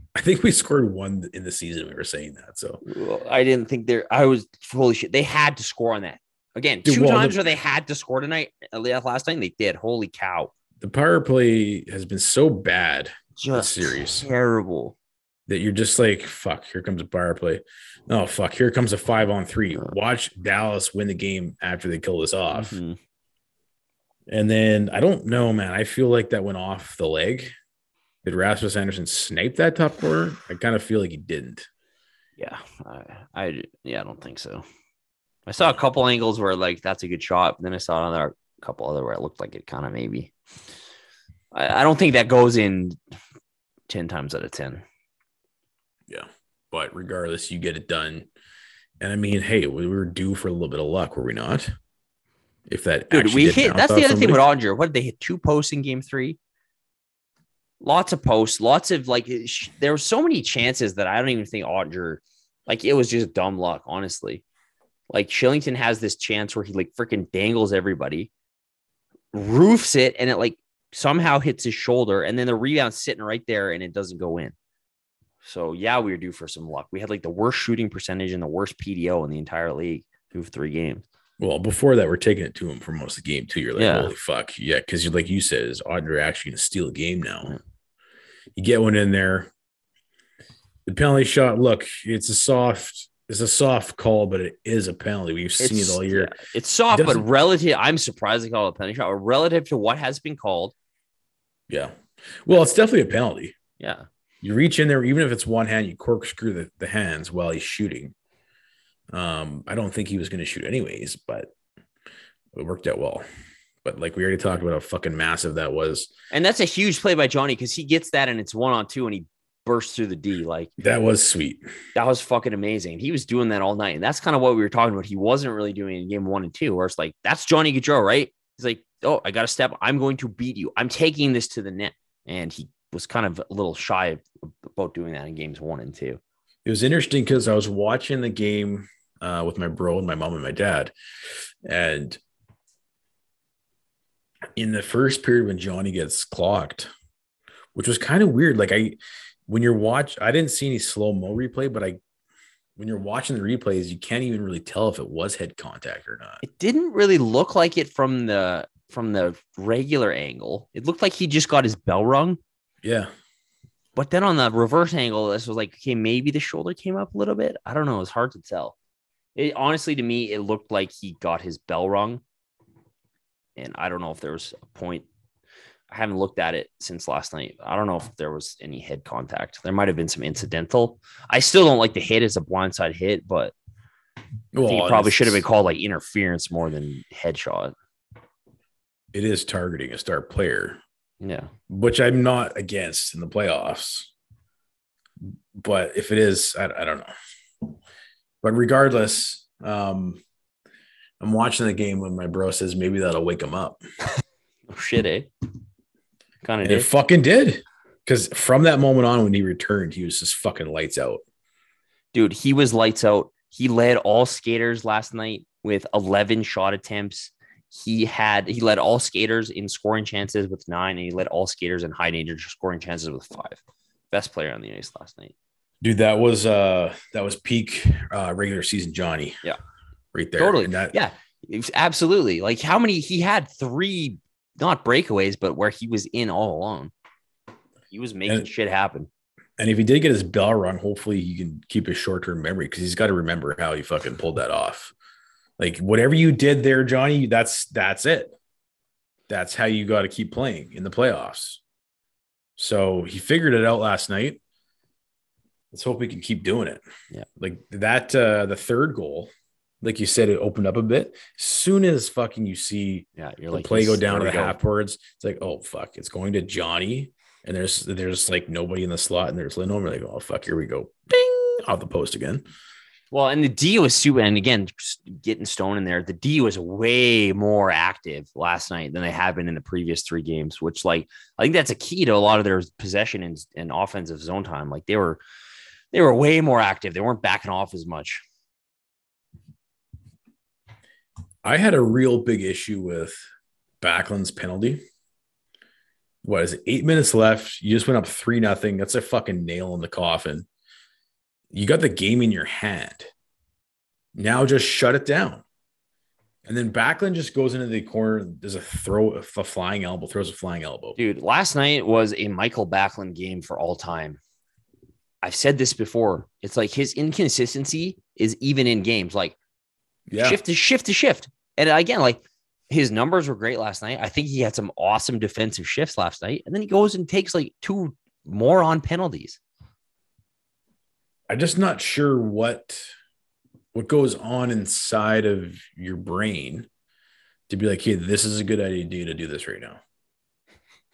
I think we scored one in the season. We were saying that. So Well, I didn't think there. I was holy shit. They had to score on that again. Dude, two well, times the- where they had to score tonight. Last night they did. Holy cow! the power play has been so bad Just series. terrible. that you're just like, fuck, here comes a power play. Oh, fuck, here comes a five on three. Watch Dallas win the game after they kill this off. Mhm. And then I don't know, man. I feel like that went off the leg. Did Rasmus Andersson snipe that top corner? I kind of feel like he didn't. Yeah, I, I yeah, I don't think so. I saw a couple angles where like that's a good shot, then I saw another couple other where it looked like it kind of maybe. I, I don't think that goes in ten times out of ten. Yeah. But regardless, you get it done. And I mean, hey, we were due for a little bit of luck, were we not? If that Dude, we hit. That's the other thing with somebody. Odger. What did they hit? Two posts in game three. Lots of posts, lots of like. sh- There were so many chances that I don't even think Odger Like it was just dumb luck, honestly. Like Shillington has this chance where he like freaking dangles everybody, roofs it, and it like somehow hits his shoulder, and then the rebound's sitting right there and it doesn't go in. So yeah, we were due for some luck. We had like the worst shooting percentage and the worst PDO in the entire league through three games. Well, before that, we're taking it to him for most of the game too. You're like, Yeah. holy fuck, yeah, because you like you said, is Audrey actually gonna steal a game now? You get one in there. The penalty shot. Look, it's a soft, it's a soft call, but it is a penalty. We've seen it all year. yeah, it's soft, but relative. I'm surprised they call it a penalty shot. Relative to what has been called, Yeah. Well, it's definitely a penalty. yeah, You reach in there, even if it's one hand, you corkscrew the, the hands while he's shooting. Um, I don't think he was going to shoot anyways, but it worked out well. But like we already talked about how fucking massive that was. and that's a huge play by Johnny because he gets that and it's one on two and he bursts through the D. Like That was sweet. that was fucking amazing. He was doing that all night, and that's kind of what we were talking about. He wasn't really doing in game one and two, where it's like that's Johnny Gaudreau, right? He's like, oh, I got to step. I'm going to beat you. I'm taking this to the net, and he was kind of a little shy of- about doing that in games one and two. It was interesting because I was watching the game uh, with my bro and my mom and my dad. And in the first period when Johnny gets clocked, which was kind of weird. Like I when you're watch, I didn't see any slow-mo replay, but I when you're watching the replays, you can't even really tell if it was head contact or not. It didn't really look like it from the from the regular angle. It looked like he just got his bell rung. Yeah. But then on the reverse angle, this was like, okay, maybe the shoulder came up a little bit. I don't know. It's hard to tell. It honestly, to me, it looked like he got his bell rung. And I don't know if there was a point. I haven't looked at it since last night. I don't know if there was any head contact. There might have been some incidental. I still don't like the hit as a blindside hit, but I think it probably should have been called like interference more than headshot. It is targeting a star player. Yeah. which I'm not against in the playoffs. But if it is, I, I don't know. But regardless, um, I'm watching the game when my bro says maybe that'll wake him up. Oh, shit, eh? Kind of it did. fucking did. Because from that moment on, when he returned, he was just fucking lights out. dude, he was lights out. He led all skaters last night with 11 shot attempts. He had he led all skaters in scoring chances with nine, and he led all skaters in high danger scoring chances with five. Best player on the ice last night. Dude, that was uh that was peak uh regular season Johnny. Yeah. Right there. Totally. That, Yeah, absolutely. Like how many he had three, not breakaways, but where he was in all alone. He was making And- shit happen. And if he did get his bell rung, hopefully he can keep his short term memory because he's got to remember how he fucking pulled that off. Like whatever you did there, Johnny, that's that's it. That's how you got to keep playing in the playoffs. So he figured it out last night. Let's hope we can keep doing it. Yeah. Like that, uh, the third goal, like you said, it opened up a bit. As soon as fucking you see Yeah, you're the like play go down to the we go." half boards. It's like, oh fuck, it's going to Johnny, and there's there's like nobody in the slot, and there's Lindholm. We're like, oh fuck, here we go, ding off the post again. Well, and the D was super. And again, getting Stone in there, the D was way more active last night than they have been in the previous three games. Which, like, I think that's a key to a lot of their possession and, and offensive zone time. Like they were, they were way more active. They weren't backing off as much. I had a real big issue with Backlund's penalty. What is it? Eight minutes left. You just went up three nothing. That's a fucking nail in the coffin. You got the game in your hand. Now just shut it down. And then Backlund just goes into the corner. There's a throw, a flying elbow, throws a flying elbow. Dude, last night was a Michael Backlund game for all time. I've said this before. It's like his inconsistency is even in games. Like Yeah. shift to shift to shift. And again, like his numbers were great last night. I think he had some awesome defensive shifts last night. And then he goes and takes like two more on penalties. I'm just not sure what what goes on inside of your brain to be like, hey, this is a good idea to do this right now.